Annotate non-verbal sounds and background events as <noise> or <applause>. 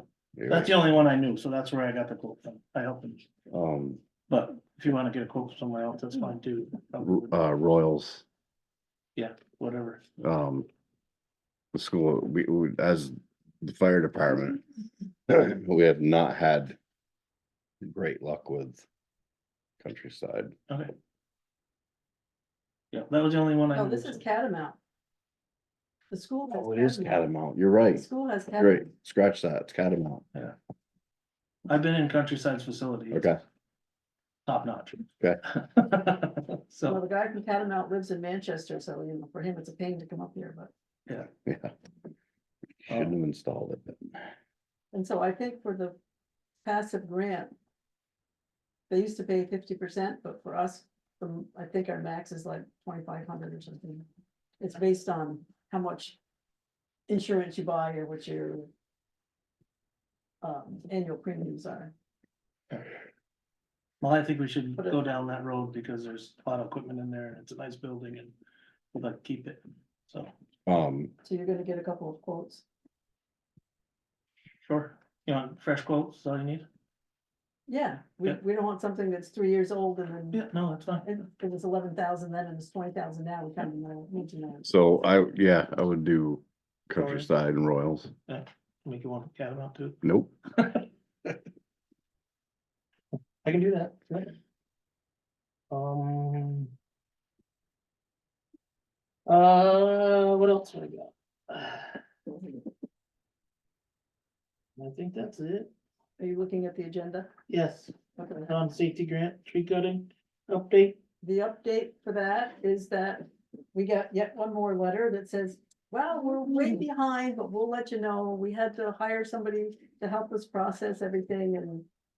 You're That's the only one I knew, so that's where I got the quote from. I helped them, right. Um, but if you wanna get a quote somewhere else, that's fine too. R- uh, Royals, Whatever, um. The school, we, we- as the fire department, <clears throat> we have not had. Great luck with. Countryside, okay. Yeah, that was the only one I No, knew. Oh, this is Catamount. The school. has oh, it is Catamount, you're right. The school has Great, Catamount. scratch that, it's Catamount, I've been in countryside's facility. okay, top notch. Okay. Well, <laughs> So, the guy from Catamount lives in Manchester, so you know, for him, it's a pain to come up here, but, yeah. Shouldn't have installed it. and so I think for the passive grant. They used to pay fifty percent, but for us, um, I think our max is like twenty-five hundred or something. It's based on how much insurance you buy or what your. Um, annual premiums are. well, I think we should But it- go down that road because there's a lot of equipment in there and it's a nice building and we'd like to keep it. So, Um, So you're gonna get a couple of quotes. sure, you want fresh quotes, is that all you need? Yeah, we, Yeah. we don't want something that's three years old and Yeah, then, no, that's fine. and it was eleven thousand then and it's twenty thousand now, we kind of know, need to know. so uh, I, yeah, I would do Countryside and Royals, Make you want cat out too. <laughs> nope, I can do that. right? Um. Uh, what else do I got? <sighs> I think that's it. Are you looking at the agenda? Yes, Okay. non-safety grant, tree cutting update. The update for that is that we got yet one more letter that says, well, we're way Mm-hmm. behind, but we'll let you know. We had to hire somebody to help us process <laughs> everything and